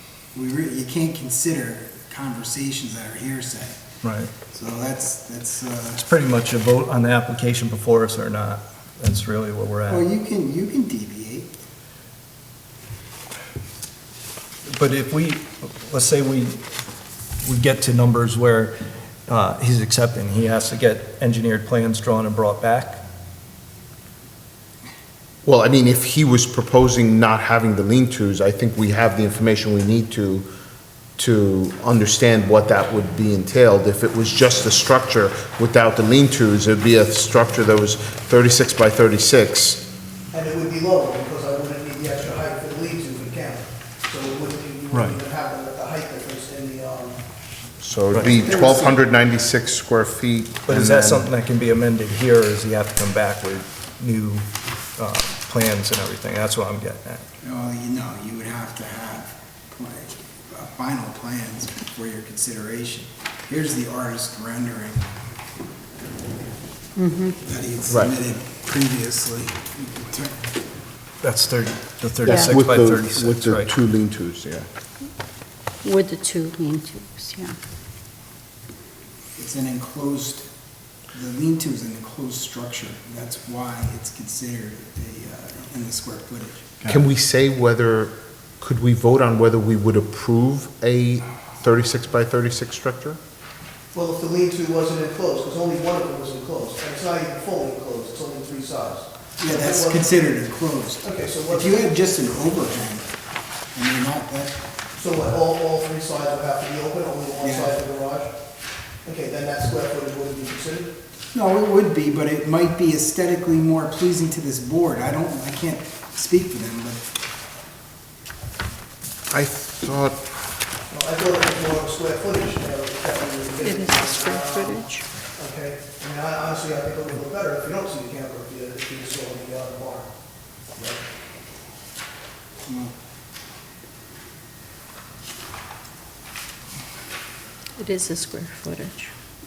we really, you can't consider conversations that are hearsay. Right. So that's, that's, It's uh, pretty much a vote on the application before us or not. That's really what we're well, at. you can, you can deviate. But if we, let's say we, we get to numbers where uh, he's accepting, he has to get engineered plans drawn and brought back. Well, I mean, if he was proposing not having the lean-tos, I think we have the information we need to, to understand what that would be entailed. If it was just the structure without the lean-tos, it'd be a structure that was 36 by 36. And it would be lower because I wouldn't need the extra height for the lead to the counter. So it wouldn't, you Right. wouldn't even have the- the height difference in the, um, So it'd be 1,296 square feet. But is and that then- something that can be amended here, or does he have to come back with new uh, plans and everything? That's what I'm getting at. Well, you know, you would have to have pla- uh, final plans for your consideration. Here's the artist rendering that he had Right. submitted previously. That's 30, the Yeah. 36 With by the- 36, With the right? two lean-tos, yeah. With the two lean-tos, yeah. It's an enclosed, the lean-to is an enclosed structure. That's why it's considered a, uh, in the square footage. Can we say whether, could we vote on whether we would approve a 36 by 36 structure? well, if the lead to wasn't enclosed, because only one of them was enclosed. And it's not even fully enclosed, it's only three sides. Yeah, If it that's wasn't- considered enclosed. Okay, so If what- you had just an overhang, I mean, not that, So what, all, all three sides would have to be open, only one Yeah. side of the garage? Okay, then that square footage wouldn't be considered? no, it would be, but it might be aesthetically more pleasing to this board. I don't, I can't speak for them, but I thought Well, I thought it was more of a square footage, you know, that we were... It is square footage. Um, Okay, I mean, I honestly, I think it'll look better if you don't see the camper, if you, if you saw the, uh, barn. It is a square footage.